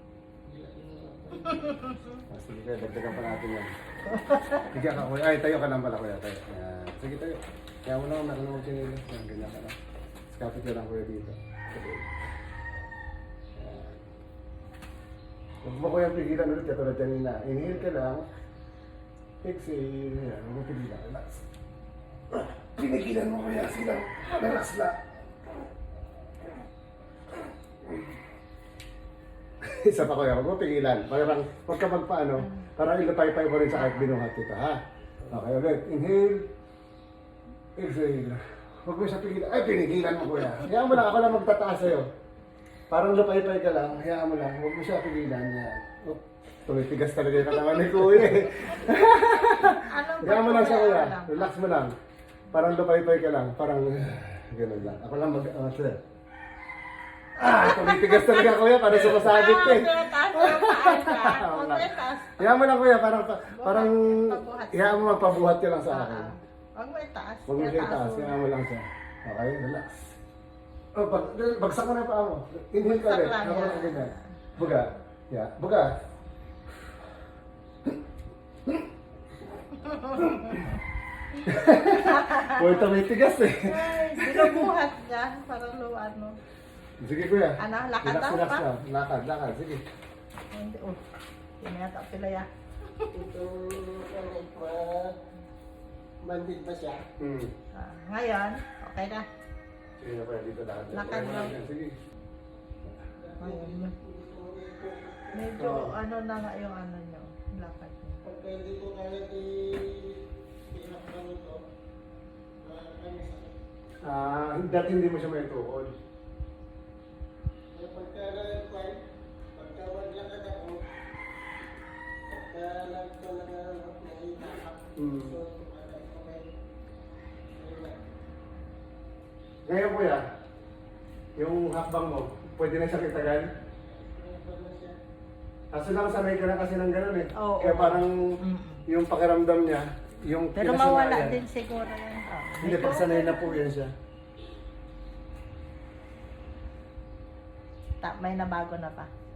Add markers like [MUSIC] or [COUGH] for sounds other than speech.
[LAUGHS] O, sige kuya, dagdagan pa natin yan. Higa ka kuya. Ay, tayo ka lang pala kuya. Tayo. Yan. Sige tayo. Kaya mo na, meron akong chinilas. Yan, ganyan ka lang. Skapit ka lang kuya dito. Huwag mo kuya pigilan ulit katulad kanina. Inhale ka lang. Exhale. Yan, huwag mo pigilan. Relax. Pinigilan mo kuya. Sige lang. Relax lang. [LAUGHS] Isa pa kuya, huwag mo pigilan. Parang, huwag ka magpaano, parang ilapay-pay mo rin sa kahit binuhat kita, ha? Okay, ulit. Inhale. Exhale. Huwag mo siya pigilan. Ay, pinigilan mo kuya. Hayaan mo lang, ako lang magtataas sa'yo. Parang lapay-pay ka lang, hayaan mo lang. Huwag mo siya pigilan. Yan. Oh, tumitigas talaga yung katawan ni kuya Hayaan mo lang siya kuya. Relax mo lang. Parang lapay-pay ka lang. Parang, ganun lang. Ako lang mag, uh, sir. Ah, tumitigas talaga kuya, parang sumasabit eh. Ah. [LAUGHS] Hayaan mo lang kuya, parang, parang, hayaan mo magpabuhat ka lang sa akin. Huwag mo itaas. Huwag mo siya itaas, hayaan mo lang siya. Okay, relax. Oh, pag, bagsak mo na yung paa mo. Inhale ka Bagsak ulit. lang Ako lang yan. ganyan. Buga. Yeah. Buga. [LAUGHS] Huwag tumitigas eh. Ay, binubuhat niya. Parang luwan mo. Sige kuya. Ano, lakad relax, daw relax pa? lang. Lakad, lakad. Sige. Hindi, oh. Pinayata pila ya. Itong ano, ma... Bandit ba siya? Hmm. Ah, ngayon, okay na. Sige na kuya, dito lakad. Lakad lang. Sige. Ngayon. Medyo ano na nga yung ano nyo. Lakad nyo. Pagka hindi ko kaya i- i-hakbang ito, ah, ano sakit. Ah, dati hindi mo siya may tukod. Kaya pagka nag-kwan, pagka maglakad ako, pagka nagko na ano, nahihihak. Mm. So, okay, okay. Ayun na. Ngayon kuya, yung hakbang mo, pwede na siya kitagal? Ayun pa na siya. Kaso lang sanay ka na kasi ng gano'n eh. Oo. Kaya parang yung pakiramdam niya, yung Pero pinasanayan. mawala din siguro yan. Oh, Hindi, pag sanay na po yan siya. Ta, may nabago na pa.